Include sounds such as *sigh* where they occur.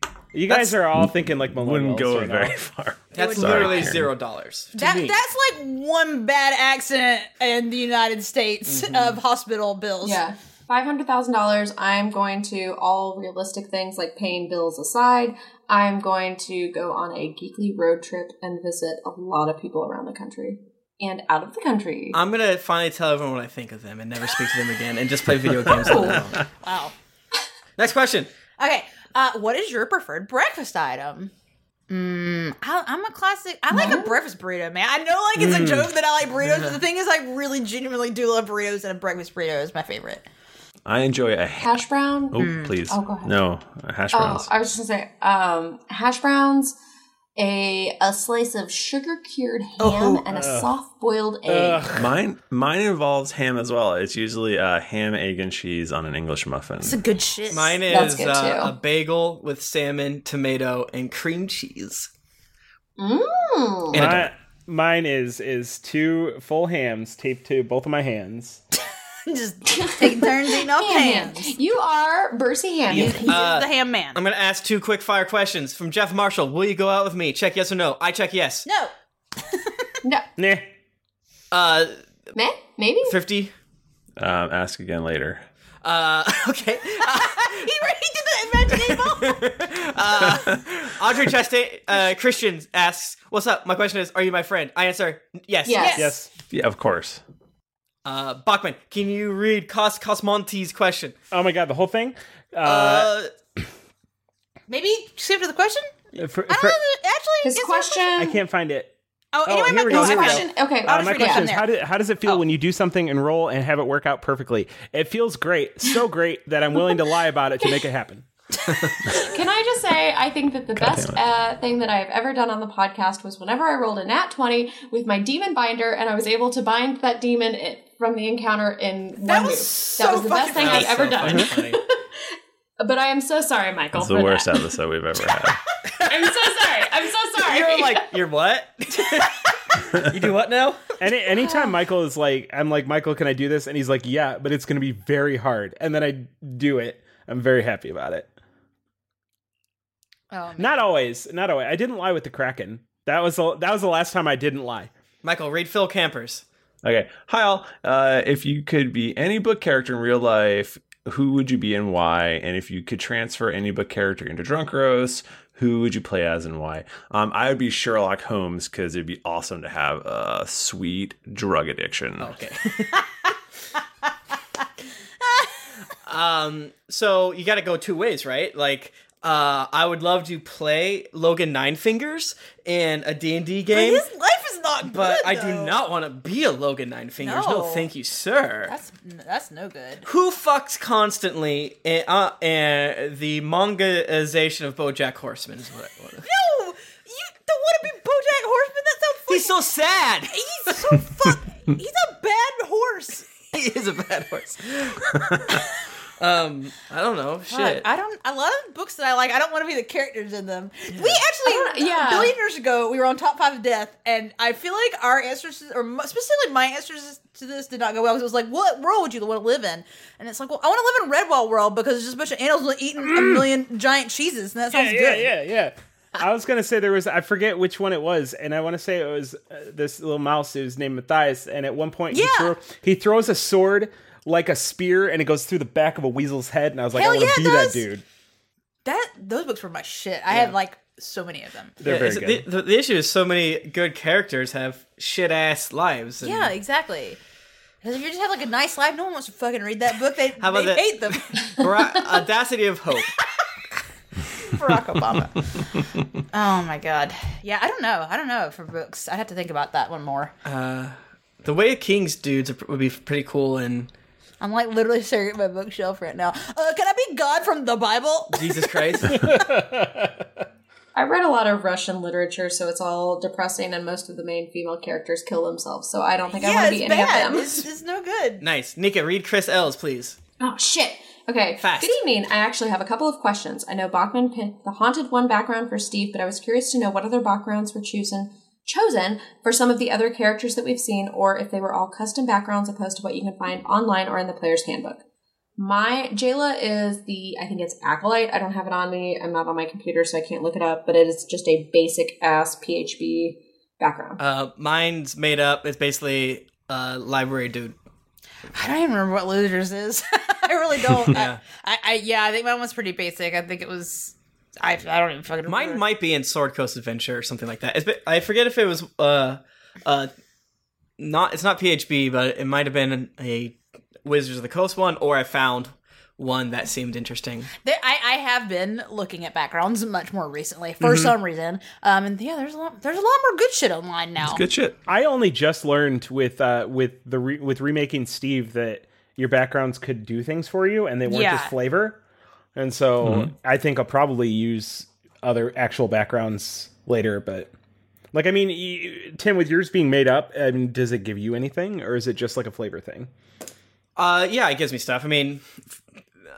You guys are all thinking like Wouldn't go right now. very far. That's Sorry, literally Karen. zero dollars. That, that's like one bad accident in the United States Mm-hmm. of hospital bills. Yeah. Five hundred thousand dollars. I'm going to all realistic things like paying bills aside. I'm going to go on a geekly road trip and visit a lot of people around the country and out of the country. Uh, I'm gonna finally tell everyone what I think of them and never speak to them again and just play video games all day long. Wow. Next question. Okay. Uh, what is your preferred breakfast item? Mm, I, I'm a classic. I like a breakfast burrito, man. I know, like it's a Mm. joke that I like burritos, *laughs* but Yeah. the thing is, I really genuinely do love burritos, and a breakfast burrito is my favorite. I enjoy a. hash brown. Oh, please. Oh, go ahead. No, uh, hash Oh, browns. I was just gonna say, um, hash browns, a a slice of sugar cured ham, Oh, and a ugh. soft boiled egg. Mine mine involves ham as well. It's usually uh, ham, egg, and cheese on an English muffin. good shit. Mine That's is good, uh, too. a bagel with salmon, tomato, and cream cheese. Mm. And a My- mine is is two full hams taped to both of my hands. *laughs* *laughs* Just take turns eating off *laughs* Ham. hams. You are Bercy Ham. Yeah. He's Uh, the ham man. I'm gonna ask two quick fire questions from Jeff Marshall. Will you go out with me? Check yes or no. I check yes. No. Nah. Uh, Meh? Maybe. Thrifty. Um, ask again later. Uh, *laughs* okay. *laughs* he did the imaginary *laughs* Audrey Chastain, uh, Christian asks, "What's up?" My question is, "Are you my friend?" I answer, "Yes." Yes. Yes. Yeah, of course. Uh, Bachman, can you read Cos Cosmonte's question? Oh my god, the whole thing. Uh, Maybe skip to the question. Uh, For, for, Actually, His question. I can't find it. Oh, anyway, here my we go, question. here we go. Okay, Uh, my question is, how, do, how does it feel when you do something and roll and have it work out perfectly? It feels great, so great that I'm willing to lie about it to make it happen. Can I just say, I think that the best uh, thing that I have ever done on the podcast was whenever I rolled a nat 20 with my demon binder and I was able to bind that demon i from the encounter in one That was move. so that was the best thing fucking I've ever funny. done. But I am so sorry, Michael. It's the for worst that. episode we've ever had. *laughs* I'm so sorry. *laughs* I'm so sorry. You're like, you're what? you do what now? *laughs* Any anytime Michael is like, I'm like, Michael, can I do this? And he's like, Yeah, but it's going to be very hard. And then I do it. I'm very happy about it. Oh, Not always, not always. I didn't lie with the Kraken. That was the, that was the last time I didn't lie. Michael, read Phil Campers. Okay. Hi, all. Uh, if you could be any book character in real life, who would you be and why? And if you could transfer any book character into Drunk Rose, who would you play as and why? Um, I would be Sherlock Holmes because it'd be awesome to have a sweet drug addiction. Okay. Um, so you got to go two ways, right? Like, uh, I would love to play Logan Nine Fingers in a D and D game, His life is not but good. I do though. not want to be a Logan Nine Fingers. No, No. thank you, sir. That's that's no good. Who fucks constantly? And uh, uh, the mangaization of BoJack Horseman is what. what No, you don't want to be BoJack Horseman. That sounds. He's so sad. He's so fuck. *laughs* he's a bad horse. he is a bad horse. *laughs* um, I don't know. Shit. I don't. A lot of books that I like, I don't want to be the characters in them. We actually, yeah. a billion years ago, we were on top five of death, and I feel like our answers, to, or mo- specifically my answers to this, did not go well because it was like, what world would you want to live in? And it's like, well, I want to live in Redwall world because it's just a bunch of animals eating a million giant cheeses, and that sounds yeah, good. Yeah, yeah, yeah. I was gonna say there was I forget which one it was, and I want to say it was uh, this little mouse who's named Matthias, and at one point he, throw, he throws a sword like a spear, and it goes through the back of a weasel's head, and I was like, Hell I want yeah, to it be does. that dude. That those books were my shit. I had like so many of them. They're Yeah, very it's- The, the, the issue is so many good characters have shit ass lives. and- Yeah, exactly. Because if you just have like a nice life, no one wants to fucking read that book. They, How about they that- hate them. Bra- audacity of hope. Barack Obama. *laughs* oh my god. Yeah, I don't know. I don't know for books. I would have to think about that one more. Uh, the way of kings dudes are- would be pretty cool in I'm like literally staring at my bookshelf right now. Uh, can I be God from the *laughs* Bible? Jesus *laughs* Christ. I read a lot of Russian literature, so it's all depressing, and most of the main female characters kill themselves, so I don't think I yeah, want to be it's any bad. of them. It's, it's no good. nice. Nika, read Chris L's, please. Oh shit. Okay. Good evening. I actually have a couple of questions. I know Bachman picked the haunted one background for Steve, but I was curious to know what other backgrounds were chosen chosen for some of the other characters that we've seen, or if they were all custom backgrounds opposed to what you can find online or in the player's handbook. My Jayla is the I think it's acolyte. I don't have it on me. I'm not on my computer, so I can't look it up. But it is just a basic ass PHB background. Uh, mine's made up. It's basically uh, library dude. I don't even remember what losers is. *laughs* I really don't. Yeah. I, I yeah, I think mine was pretty basic. I think it was. I, I don't even fucking remember. Mine might be in Sword Coast Adventure or something like that. It's been, I forget if it was uh uh not it's not PHB, but it might have been a Wizards of the Coast one, or I found one that seemed interesting. There, I, I have been looking at backgrounds much more recently for Mhm. some reason. Um, and yeah, there's a lot, there's a lot more good shit online now. shit. I only just learned with uh, with the re- with remaking Steve that your backgrounds could do things for you, and they weren't Yeah. just flavor. And so Mhm. I think I'll probably use other actual backgrounds later. But like, I mean, y- Tim, with yours being made up, I mean, does it give you anything, or is it just like a flavor thing? Uh, yeah, it gives me stuff. I mean, f-